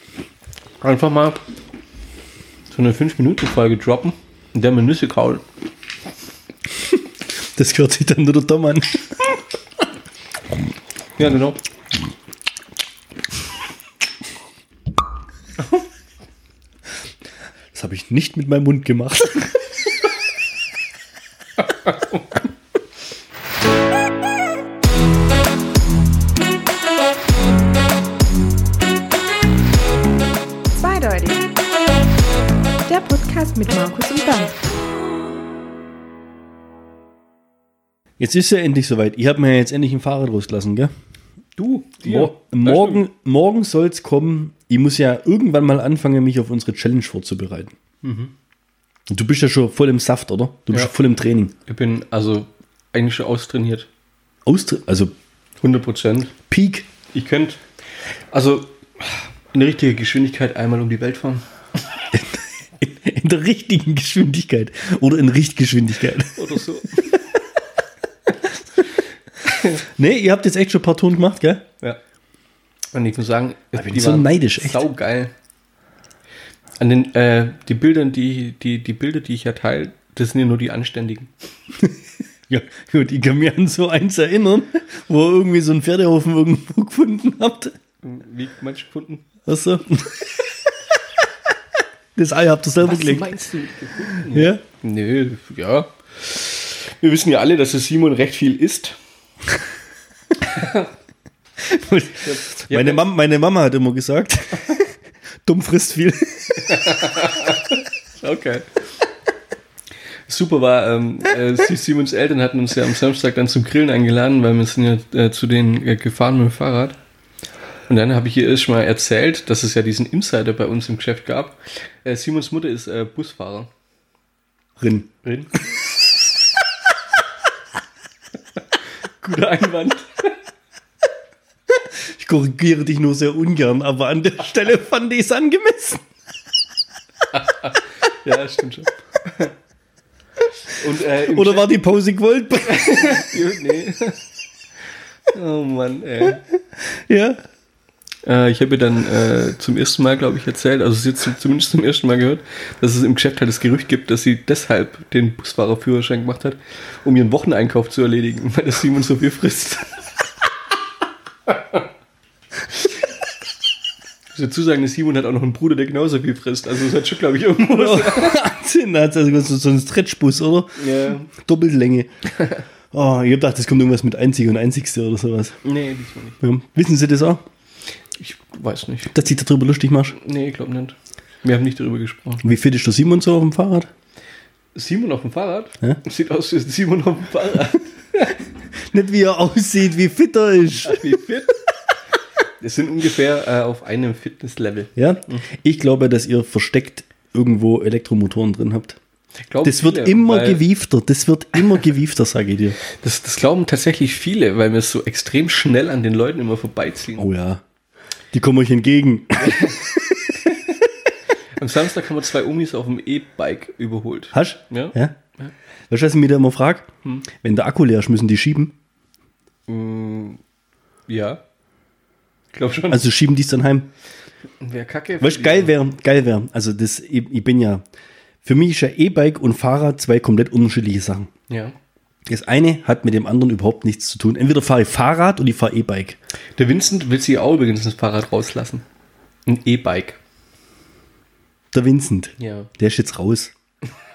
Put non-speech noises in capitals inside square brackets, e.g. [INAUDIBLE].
einfach mal so eine 5-Minuten-Folge droppen, in der man Nüsse kaut. Das gehört sich dann nur der Tom an. Ja, genau. Das habe ich nicht mit meinem Mund gemacht. Zweideutig. Der Podcast mit Markus und Bernd. Jetzt ist ja endlich soweit. Ich habe mir jetzt endlich ein Fahrrad rausgelassen, gell? Du, Mor morgen morgen soll es kommen. Ich muss ja irgendwann mal anfangen, mich auf unsere Challenge vorzubereiten. Mhm. Du bist ja schon voll im Saft, oder? Du bist Ja. schon voll im Training. Ich bin also eigentlich schon austrainiert. Austra also 100 Prozent. Peak. Ich könnte also in richtiger Geschwindigkeit einmal um die Welt fahren. In, in der richtigen Geschwindigkeit. Oder in Richtgeschwindigkeit. Oder so. nee, ihr habt jetzt echt schon ein paar Touren gemacht, gell? [LAUGHS] ja. Und ich muss sagen, Ich bin so neidisch, echt. saugeil. An den äh, die Bildern, die, die, die Bilder, die ich ja teile, das sind ja nur die anständigen. Ja, gut, ich kann mir an so eins erinnern, wo ihr irgendwie so einen Pferdehofen irgendwo [LAUGHS] gefunden habt. Wie manche Kunden. Weißt du? [LAUGHS] Das Ei habt ihr selber gelegt. meinst du? Ja? Nö, ja. Wir wissen ja alle, dass der Simon recht viel isst. Meine, Mam meine Mama hat immer gesagt, [LAUGHS] dumm frisst viel. Okay. Super war, ähm, äh, Sie- Simons Eltern hatten uns ja am Samstag dann zum Grillen eingeladen, weil wir sind ja äh, zu denen äh, gefahren mit dem Fahrrad. Und dann habe ich ihr erst mal erzählt, dass es ja diesen Insider bei uns im Geschäft gab. Äh, Simons Mutter ist äh, Busfahrerin. Rin. Guter Einwand. Ich korrigiere dich nur sehr ungern, aber an der Stelle fand ich es angemessen. Ja, stimmt schon. Und, äh, im Oder war die Pause gewollt? [LAUGHS] Geschäft- [LAUGHS] Nee. Oh Mann, ey. ja. Äh, ich habe ihr dann äh, zum ersten Mal, glaube ich, erzählt, also sie hat zum- zumindest zum ersten Mal gehört, dass es im Geschäft halt das Gerücht gibt, dass sie deshalb den Busfahrerführerschein gemacht hat, um ihren Wocheneinkauf zu erledigen, [LAUGHS] weil das Simon so viel frisst. Ich muss dazu sagen, der Simon hat auch noch einen Bruder, der genauso viel frisst. Also es hat schon, glaube ich, irgendwo. Oh, Wahnsinn, da hat's also so so einen Stretchbus, oder? Ja. Doppellänge. Oh, ich hab gedacht, das kommt irgendwas mit Einzig und Einzigste oder sowas. Nee, diesmal nicht. Ja. Wissen Sie das auch, Ich weiß nicht. dass dich darüber lustig machst? Nee, ich glaube nicht. Wir haben nicht darüber gesprochen. Wie fit ist der Simon so auf dem Fahrrad? Simon auf dem Fahrrad? Hä? Sieht aus wie Simon auf dem Fahrrad. Nicht wie er aussieht, wie fit er ist. Wie fit? Wir sind ungefähr äh, auf einem Fitnesslevel. Ja, ich glaube, dass ihr versteckt irgendwo Elektromotoren drin habt. Glauben Das wird viele, immer weil- gewiefter, das wird immer gewiefter, sage ich dir. Das, das glauben tatsächlich viele, weil wir so extrem schnell an den Leuten immer vorbeiziehen. Oh ja. Die kommen euch entgegen. Am Samstag haben wir zwei Umis auf dem E-Bike überholt. Hast Ja. Hm. ja? Weißt du, was ich mir da immer frage? Wenn der Akku leer ist, müssen die schieben. Ja. Ich glaube schon. Also schieben die es dann heim. Wäre kacke. Weißt du, geil wäre, geil wäre. Also das, ich, ich bin ja, für mich ist ja E-Bike und Fahrrad zwei komplett unterschiedliche Sachen. Ja. Das eine hat mit dem anderen überhaupt nichts zu tun. Entweder fahre ich Fahrrad oder ich fahre E-Bike. Der Vincent will sich auch übrigens das Fahrrad rauslassen. Ein E-Bike. Der Vincent, Ja. der ist jetzt raus.